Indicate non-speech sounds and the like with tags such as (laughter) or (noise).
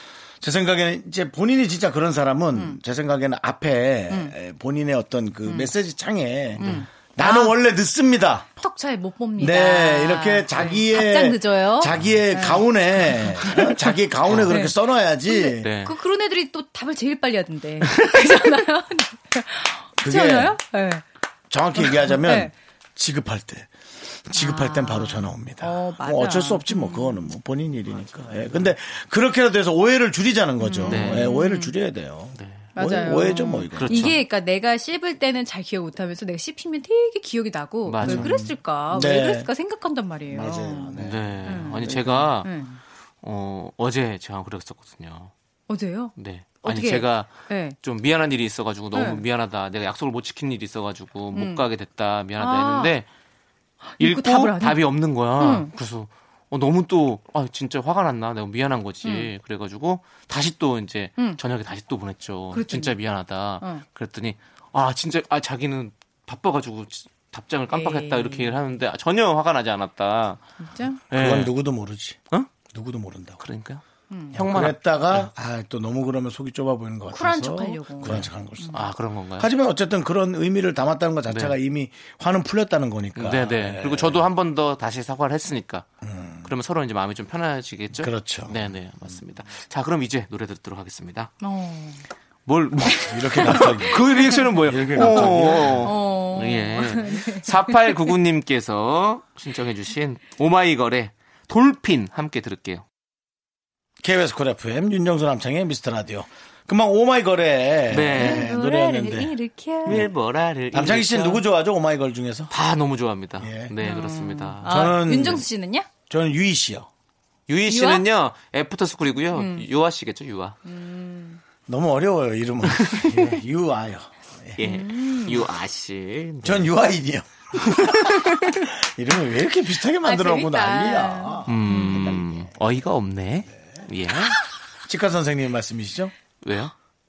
제 생각에는 이제 본인이 진짜 그런 사람은 제 생각에는 앞에 본인의 어떤 그 메시지 창에 나는 원래 늦습니다. 턱 잘 못 봅니다. 네, 이렇게 네, 자기의 답장 늦어요. 자기의 가운에 어? 자기 가운에 그렇게 써놔야지. 네. 그 그런 애들이 또 답을 제일 빨리 하던데. 그렇잖아요. 그렇지 않아요? 네. 정확히 얘기하자면 네. 지급할 때. 지급할 땐 바로 전화 옵니다. 어, 맞아. 뭐 어쩔 수 없지 뭐 그거는 뭐 본인 일이니까. 예. 근데 그렇게라도 해서 오해를 줄이자는 거죠. 네. 예, 오해를 줄여야 돼요. 맞아요. 오해, 죠뭐 이거. 그렇죠. 이게 그러니까 내가 씹을 때는 잘 기억 못하면서 내가 씹히면 되게 기억이 나고 맞아. 왜 그랬을까 네. 왜 그랬을까 생각한단 말이에요. 맞아요. 네. 네. 음. 아니 제가 네. 어, 어제 제가 그랬었거든요. 어제요? 네. 아니 어떻게? 제가 네. 좀 미안한 일이 있어가지고 너무 네. 미안하다. 내가 약속을 못 지킨 일이 있어가지고 못 가게 됐다. 아. 미안하다 했는데 읽고 읽고 답을 음. 안 해? 답이 없는 거야. 응. 그래서 어, 너무 또 아, 진짜 화가 났나. 내가 미안한 거지. 음. 그래가지고 다시 또 이제 응. 저녁에 다시 또 보냈죠. 음. 그랬더니? 어. 진짜 미안하다. 응. 그랬더니 아 진짜 아 자기는 바빠가지고 답장을 깜빡했다 에이. 이렇게 얘기를 하는데 전혀 화가 나지 않았다. 진짜? 그건 예. 누구도 모르지. 어? 누구도 모른다고. 그러니까요. 형만 했다가 네. 아, 또 너무 그러면 속이 좁아 보이는 것 같아서 쿨한 척하려고. 네. 음. 쿨한 척하는 거죠. 아 그런 건가요? 하지만 어쨌든 그런 의미를 담았다는 것 자체가 이미 화는 풀렸다는 거니까. 네. 음, 네네. 예. 그리고 저도 한 번 더 다시 사과를 했으니까. 그러면 서로 이제 마음이 좀 편해지겠죠? 음. 그렇죠. 네네. 맞습니다. 자, 그럼 이제 노래 듣도록 하겠습니다. 어. 뭘, 뭐, 이렇게 갑자기 (laughs) 그 리액션은 뭐예요? 이렇게 갑자기. 어. 예. 4899님께서 신청해주신 오마이걸의 돌핀 함께 들을게요. KBS 콜 FM 윤정수 남창의 미스터 라디오. 금방 오마이걸의 네. 예, 노래였는데. 이렇게 왜 네. 뭐라를. 남창희 씨는 누구 좋아하죠? 오마이걸 중에서? 다 너무 좋아합니다. 예. 네, 그렇습니다. 음. 아, 저는- 윤정수 씨는요? 저는 유희 씨요. 유희 씨는요, 애프터스쿨이고요. 유아 씨겠죠, 유아. 너무 어려워요, (laughs) 이름은. 예, 유아요. 예. 유아 씨. 네. 전 유아인이요. (laughs) 이름을 왜 이렇게 비슷하게 만들어놓고 아, 재밌다. 난리야. 음, 어이가 없네. (laughs) 예. 치과 선생님 말씀이시죠? 왜요?